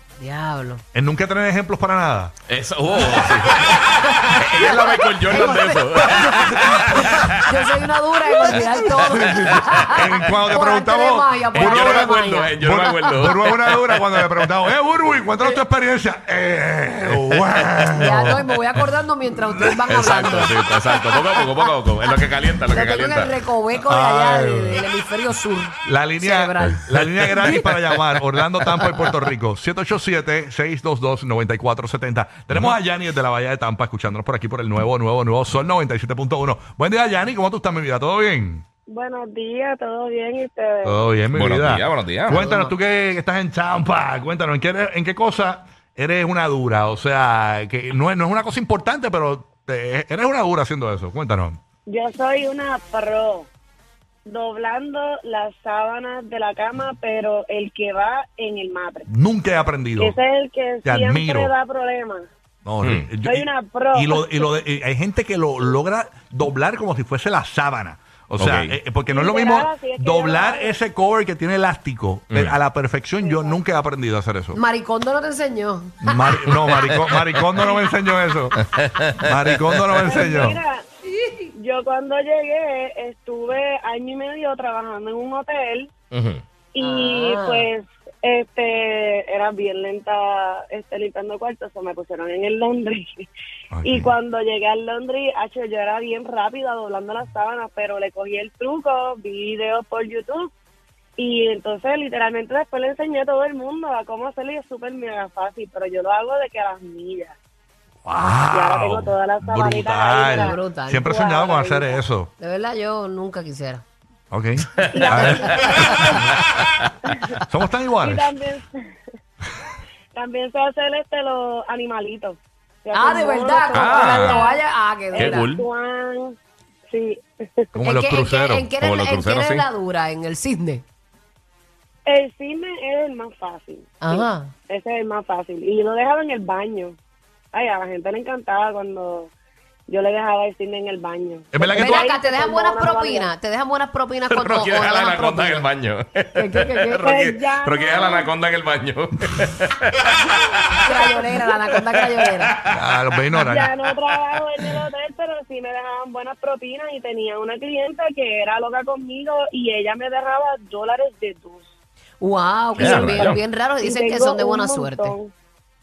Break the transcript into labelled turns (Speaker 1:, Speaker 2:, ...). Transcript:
Speaker 1: diablo.
Speaker 2: En nunca tener ejemplos para nada.
Speaker 3: Eso, oh, sí. Ella es la Michael Jordan de eso.
Speaker 1: Yo soy una dura en olvidar todo.
Speaker 2: En cuando te
Speaker 1: Por arte de
Speaker 2: preguntamos,
Speaker 1: magia, por
Speaker 2: Burbu,
Speaker 1: arte
Speaker 3: Yo no me
Speaker 1: de
Speaker 3: acuerdo,
Speaker 1: magia.
Speaker 3: eh, yo no me acuerdo.
Speaker 2: Burbu es una dura cuando le preguntamos, eh, Burbu, cuéntanos tu experiencia. Eh,
Speaker 1: Ya
Speaker 2: bueno.
Speaker 1: no, y me voy acordando mientras ustedes van hablando.
Speaker 3: Exacto, sí, exacto. Poco a poco, poco a poco. En lo que calienta, en lo
Speaker 1: Lo
Speaker 3: que
Speaker 1: tengo en el
Speaker 3: calienta.
Speaker 1: recoveco de allá,
Speaker 2: Ay.
Speaker 1: de- del hemisferio sur.
Speaker 2: La línea,
Speaker 1: Cerebral.
Speaker 2: la línea gratis para llamar, Orlando Tampa y Puerto Rico, 787-622-9470. Tenemos a Yanni desde la Bahía de Tampa escuchándonos por aquí por el nuevo, nuevo, nuevo Sol 97.1. Buen día, Yanni, ¿cómo tú estás, mi vida? ¿Todo bien?
Speaker 4: Buenos días, ¿todo bien? ¿Y ustedes?
Speaker 2: Todo bien, mi
Speaker 3: Buenos
Speaker 2: vida.
Speaker 3: días, buenos días.
Speaker 2: Cuéntanos, tú que que estás en Tampa, cuéntanos, ¿en qué, eres- en qué cosa eres una dura? O sea, que no es, no es una cosa importante, pero eh, eres una dura haciendo eso. Cuéntanos.
Speaker 4: Yo soy una pro, doblando las sábanas de la cama, pero el que va en el matre.
Speaker 2: Nunca he aprendido.
Speaker 4: Ese es el que
Speaker 2: Te
Speaker 4: siempre
Speaker 2: admiro.
Speaker 4: da problemas.
Speaker 2: No,
Speaker 3: Mm.
Speaker 2: eh,
Speaker 4: Soy una pro.
Speaker 2: Y, lo, y lo de- y hay gente que lo logra doblar como si fuese la sábana. O sea,
Speaker 3: Ok.
Speaker 2: eh, eh, porque no es lo mismo
Speaker 4: Literal, así es que
Speaker 2: doblar
Speaker 4: yo lo hago.
Speaker 2: ese cover que tiene elástico.
Speaker 3: Mm.
Speaker 2: Eh, A la perfección yo nunca he aprendido a hacer eso.
Speaker 1: Maricondo no te enseñó.
Speaker 2: Mari- no, maricón, Maricondo no me enseñó eso. Maricondo no me enseñó.
Speaker 4: Mira, yo cuando llegué estuve año y medio trabajando en un hotel
Speaker 3: Ujú.
Speaker 4: y
Speaker 1: Ah.
Speaker 4: pues este era bien lenta este, limpiando cuartos, o me pusieron en el Londres. Y cuando llegué al Londres, hacho, yo era bien rápida doblando las sábanas, pero le cogí el truco, vi videos por YouTube y entonces literalmente después le enseñé a todo el mundo a cómo hacerlo y es súper mega fácil, pero yo lo hago de que a las millas. Y ahora
Speaker 2: ¡Wow!
Speaker 4: tengo todas las sabanitas ahí,
Speaker 2: Brutal.
Speaker 1: mira. Brutal.
Speaker 2: Siempre he
Speaker 4: Wow,
Speaker 2: soñado con hacer
Speaker 4: maravilla.
Speaker 2: eso.
Speaker 1: De verdad, yo nunca quisiera.
Speaker 2: Ok. A ver. Somos tan
Speaker 4: Y
Speaker 2: iguales.
Speaker 4: también, también sé hacer este, los animalitos. Se
Speaker 1: Ah,
Speaker 4: hacen
Speaker 1: de
Speaker 4: monos,
Speaker 1: verdad,
Speaker 4: se
Speaker 1: con
Speaker 3: Ah.
Speaker 1: la
Speaker 4: hacen
Speaker 1: toalla. Ah, qué dura.
Speaker 3: Qué cool.
Speaker 4: actuan. Sí.
Speaker 2: Como
Speaker 1: ¿En
Speaker 2: los
Speaker 1: qué- en qué-
Speaker 2: cruceros.
Speaker 1: ¿En qué
Speaker 3: Como
Speaker 1: eres-
Speaker 3: los
Speaker 1: en qué
Speaker 3: cruceros,
Speaker 1: eres
Speaker 3: sí.
Speaker 1: la dura? ¿En el cisne?
Speaker 4: El cine es el más fácil. sí.
Speaker 1: Ajá.
Speaker 4: Ese es el más fácil. Y lo dejaba en el baño. Ay, a la gente le encantaba cuando yo le dejaba el cine en el baño.
Speaker 3: Eh,
Speaker 2: Es verdad que
Speaker 1: Ven
Speaker 2: tú.
Speaker 1: acá, te dejan buenas
Speaker 4: Una barbaridad.
Speaker 1: propinas. Te dejan buenas propinas con
Speaker 3: Rocky deja la anaconda en el baño.
Speaker 1: ¿Qué, qué, qué?
Speaker 3: Rocky,
Speaker 4: Pues ya
Speaker 3: Rocky deja
Speaker 4: no.
Speaker 3: la anaconda en el baño.
Speaker 1: Crayolera, la anaconda crayolera.
Speaker 2: Ah, los ve ignorar.
Speaker 4: Ya no trabajo en el hotel, pero sí me dejaban buenas propinas y tenía una clienta que era loca conmigo y ella me dejaba dólares de tus.
Speaker 1: Wow, que
Speaker 3: Ya,
Speaker 1: son
Speaker 3: rayo.
Speaker 1: bien, bien raros. Dicen que son de buena suerte.